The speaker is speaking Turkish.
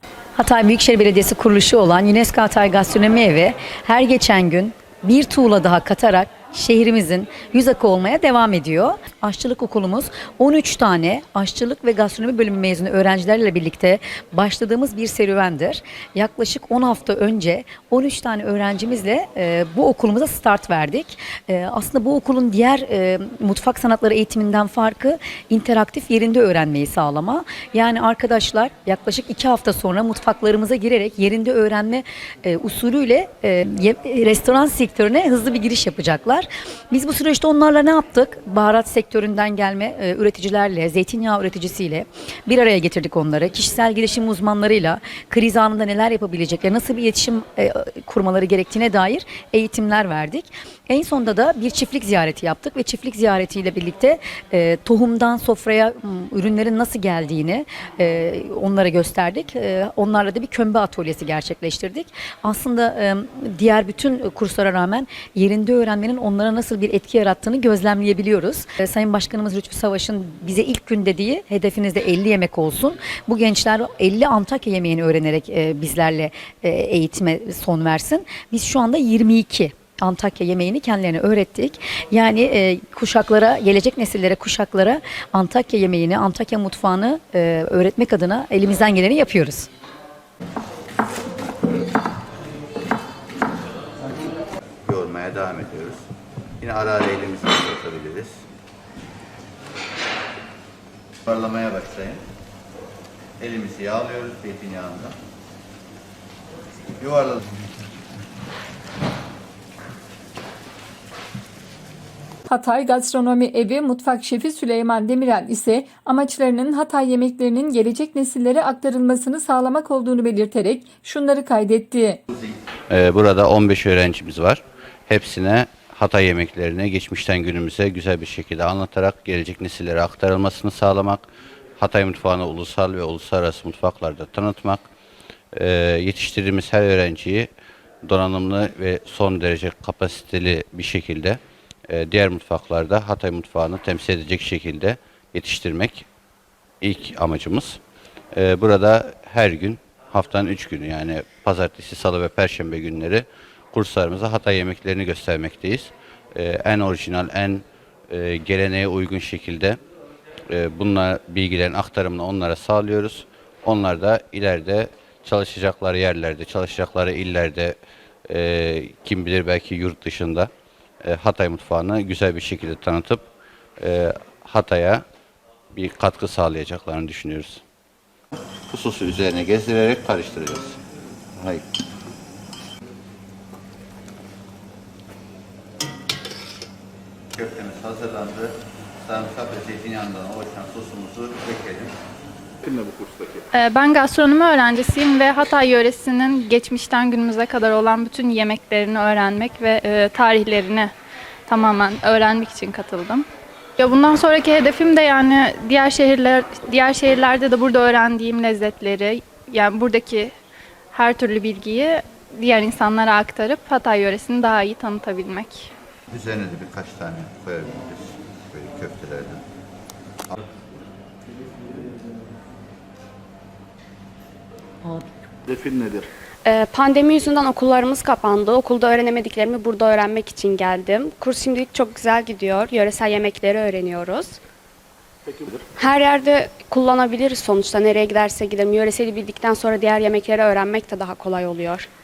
Hatay Büyükşehir Belediyesi kuruluşu olan UNESCO Hatay Gastronomi Evi her geçen gün bir tuğla daha katarak şehrimizin yüz akı olmaya devam ediyor. Aşçılık okulumuz 13 tane aşçılık ve gastronomi bölümü mezunu öğrencilerle birlikte başladığımız bir serüvendir. Yaklaşık 10 hafta önce 13 tane öğrencimizle e, bu okulumuza start verdik. E, aslında bu okulun diğer e, mutfak sanatları eğitiminden farkı interaktif yerinde öğrenmeyi sağlama. Yani arkadaşlar yaklaşık 2 hafta sonra mutfaklarımıza girerek yerinde öğrenme e, usulüyle e, restoran sektörüne hızlı bir giriş yapacaklar. Biz bu süreçte onlarla ne yaptık? Baharat sektöründen gelme e, üreticilerle, zeytinyağı üreticisiyle bir araya getirdik onları. Kişisel gelişim uzmanlarıyla kriz anında neler yapabilecekler, nasıl bir iletişim e, kurmaları gerektiğine dair eğitimler verdik. En sonunda da bir çiftlik ziyareti yaptık ve çiftlik ziyaretiyle birlikte e, tohumdan sofraya ürünlerin nasıl geldiğini e, onlara gösterdik. E, onlarla da bir kömbe atölyesi gerçekleştirdik. Aslında e, diğer bütün kurslara rağmen yerinde öğrenmenin onlara nasıl bir etki yarattığını gözlemleyebiliyoruz. E, Sayın Başkanımız Lütfü Savaş'ın bize ilk gün dediği hedefinizde 50 yemek olsun. Bu gençler 50 Antakya yemeğini öğrenerek e, bizlerle e, eğitime son versin. Biz şu anda 22 Antakya yemeğini kendilerine öğrettik. Yani e, kuşaklara, gelecek nesillere, kuşaklara Antakya yemeğini, Antakya mutfağını e, öğretmek adına elimizden geleni yapıyoruz. yoğurmaya devam ediyoruz. Yine ara ara elimizi ıslatabiliriz. Yuvarlamaya başlayın. Elimizi yağlıyoruz zeytinyağında. Yuvarladık. Hatay Gastronomi Evi Mutfak Şefi Süleyman Demirel ise amaçlarının Hatay yemeklerinin gelecek nesillere aktarılmasını sağlamak olduğunu belirterek şunları kaydetti. Ee, burada 15 öğrencimiz var. Hepsine Hatay yemeklerini geçmişten günümüze güzel bir şekilde anlatarak gelecek nesillere aktarılmasını sağlamak, Hatay mutfağını ulusal ve uluslararası mutfaklarda tanıtmak, ee, yetiştirdiğimiz her öğrenciyi donanımlı ve son derece kapasiteli bir şekilde e, diğer mutfaklarda Hatay mutfağını temsil edecek şekilde yetiştirmek ilk amacımız. Ee, burada her gün haftanın üç günü yani pazartesi, salı ve perşembe günleri kurslarımıza Hatay yemeklerini göstermekteyiz. Ee, en orijinal, en e, geleneğe uygun şekilde e, bunlar bilgilerin aktarımını onlara sağlıyoruz. Onlar da ileride çalışacakları yerlerde, çalışacakları illerde, e, kim bilir belki yurt dışında e, Hatay mutfağını güzel bir şekilde tanıtıp e, Hatay'a bir katkı sağlayacaklarını düşünüyoruz. Bu sosu üzerine gezdirerek karıştıracağız. Hayır. Köftemiz hazırlandı. Sarımsak ve zeytinyağından oluşan sosumuzu dökelim. Kimle bu kurstaki? Ee, Ben gastronomi öğrencisiyim ve Hatay yöresinin geçmişten günümüze kadar olan bütün yemeklerini öğrenmek ve e, tarihlerini tamamen öğrenmek için katıldım. Ya bundan sonraki hedefim de yani diğer şehirler diğer şehirlerde de burada öğrendiğim lezzetleri yani buradaki her türlü bilgiyi diğer insanlara aktarıp Hatay yöresini daha iyi tanıtabilmek. Üzerine de birkaç tane koyabiliriz. Böyle köftelerden. Defin nedir? Ee, Pandemi yüzünden okullarımız kapandı. Okulda öğrenemediklerimi burada öğrenmek için geldim. Kurs şimdilik çok güzel gidiyor. Yöresel yemekleri öğreniyoruz. Peki nedir? Her yerde kullanabiliriz sonuçta. Nereye giderse gidelim. Yöreseli bildikten sonra diğer yemekleri öğrenmek de daha kolay oluyor.